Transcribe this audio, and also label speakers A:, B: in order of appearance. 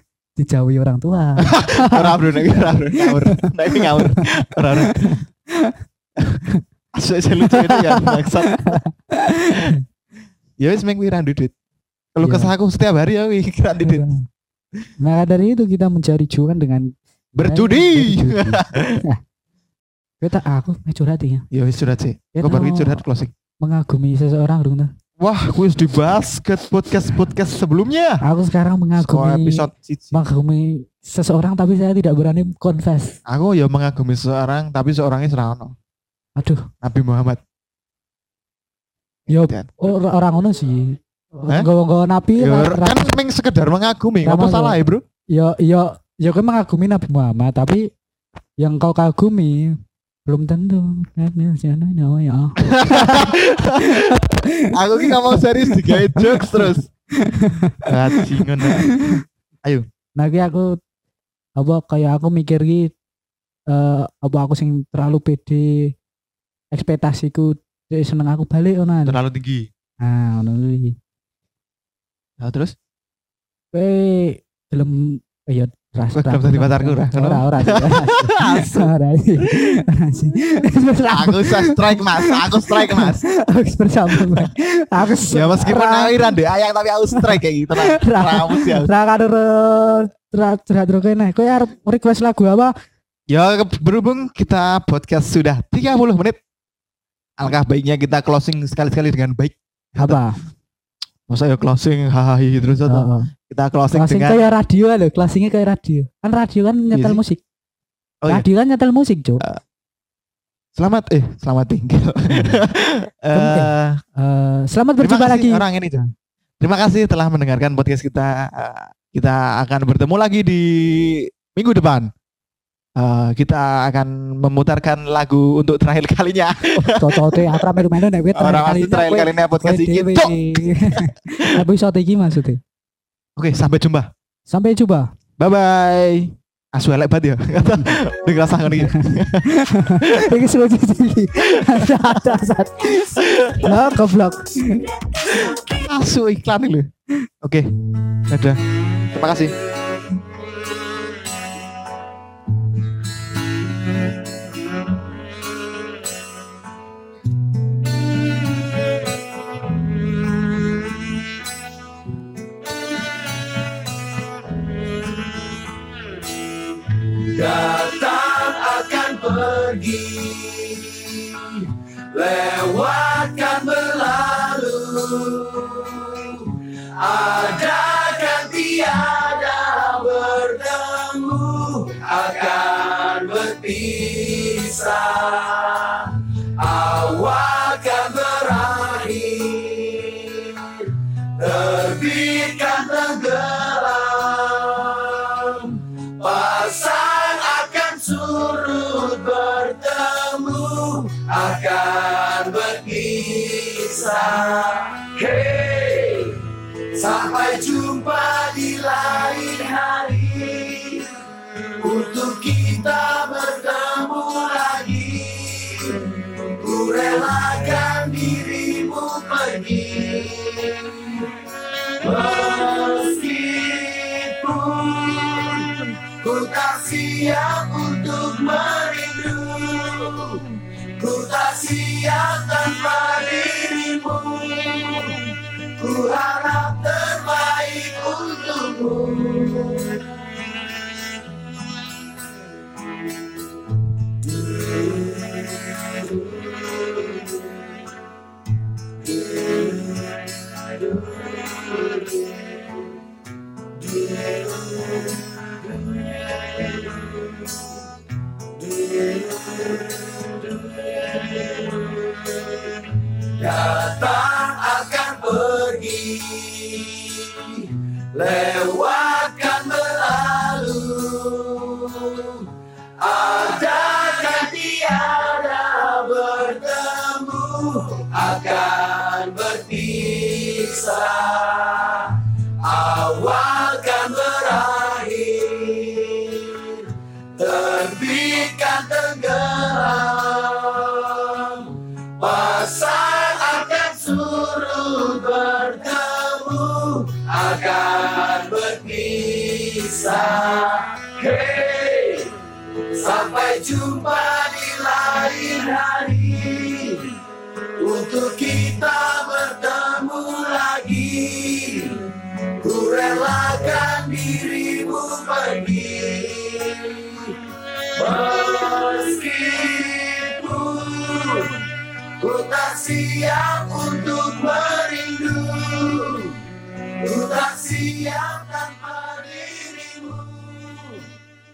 A: dijauhi orang tua
B: ora bro nek ora bro ngawur. Nek iki ngawur. Ora ora. Asik asik lucu itu ya maksud. Ya wis ming kira didit. Kalau
A: Iya.
B: kesah aku setiap hari ya wih, kira didit.
A: nah dari itu kita mencari cuan dengan
B: Berjudi.
A: Nah, Kita aku meh curhat ya.
B: Ya wis curhat sih.
A: Kita
B: Kok
A: mau
B: baru curhat closing.
A: mengagumi seseorang dong. Nah.
B: Wah, kuis dibahas ke podcast-podcast sebelumnya.
A: Aku sekarang mengagumi
B: Sekolah episode siji.
A: mengagumi seseorang tapi saya tidak berani confess.
B: Aku ya mengagumi seorang tapi seorangnya serono.
A: Aduh,
B: Nabi Muhammad.
A: yo
B: Dan-
A: or- oh, orang ngono sih.
B: Hah?
A: Gowo-gowo nabi
B: Ya,
A: ra- ra-
B: kan ming sekedar mengagumi,
A: Ra- ra-
B: apa salah ya, Bro?
A: yo yo yo kan mengagumi Nabi Muhammad tapi yang kau kagumi belum tentu. Kan, ya.
B: Aku ki ngomong serius digawe jokes terus. Bajingan.
A: Nah, ki aku apa kayak aku mikir ki eh, apa aku sing terlalu pede ekspektasiku dia seneng aku balik ngono.
B: Terlalu tinggi.
A: Nah, ngono kuwi.
B: Nah, terus
A: Kowe gelem eh, ya ras.
B: Kowe gelem dadi pacarku, Ra? Ngono?
A: Ora ora. sih, ora sih. Ora sih. Ora sih. Wis
B: aku
A: lambung.
B: bisa strike Mas, aku strike Mas.
A: Aku wis bersambung. Bang. Aku s-
B: Ya meskipun
A: ra-
B: awiran deh ayang tapi aku strike kayak gitu. Ra-
A: Ra.
B: Ramus ya.
A: ra karo curhat terus kene. Kowe arep request lagu apa?
B: Ya ke- berhubung kita podcast sudah 30 menit. Alangkah baiknya kita closing sekali-sekali dengan baik.
A: Apa?
B: Masa ya closing hahaha terus atau
A: Heeh.
B: kita closing
A: Closing
B: dengan Iya
A: kayak radio loh, closingnya kayak radio. Kan radio kan nyetel
B: sih.
A: musik.
B: Oh iya. Ah.
A: radio kan nyetel musik, Cuk.
B: selamat eh selamat tinggal. Eh,
A: Eh, selamat
B: terima
A: berjumpa
B: kasih
A: lagi.
B: orang ini. Jon. Terima kasih telah mendengarkan podcast kita. Eh, Kita akan bertemu lagi di minggu depan. Eh, kita akan memutarkan lagu untuk terakhir kalinya.
A: Oh, Cocote atra melu-melu nek kowe terakhir
B: Orang
A: kalinya
B: terakhir
A: kowe-
B: kalinya podcast
A: kowe
B: ini.
A: dhewe.
B: Cok.
A: Episode iki maksudnya.
B: Oke, sampai jumpa.
A: Sampai jumpa.
B: Bye bye. Asu elek banget ya. Dengar rasa ngene.
A: Iki selucu iki. Ada sat. Lah goblok.
B: Asu iklan ini lho. Oke. Dadah. Terima kasih.
C: Terima datang akan pergi lewatkan berlalu ada kan tiada bertemu akan berpisah awal kan berakhir terbitkan tenggelam Pasang akan surut bertemu akan berpisah. Hey, sampai jumpa di lain hari untuk kita bertemu lagi. Ku relakan dirimu pergi meskipun Ku tak siap untuk merindu Ku tak siap tanpa dirimu Ku harap terbaik untukmu datang akan pergi lewatkan berlalu ada kan tiada bertemu akan berpisah awal kan berakhir terbitkan tenggelam pasang akan surut bertemu akan berpisah hey sampai jumpa di lain hari untuk kita bertemu lagi ku relakan dirimu pergi Meskipun ku tak siap untuk merindu, ku tak siap.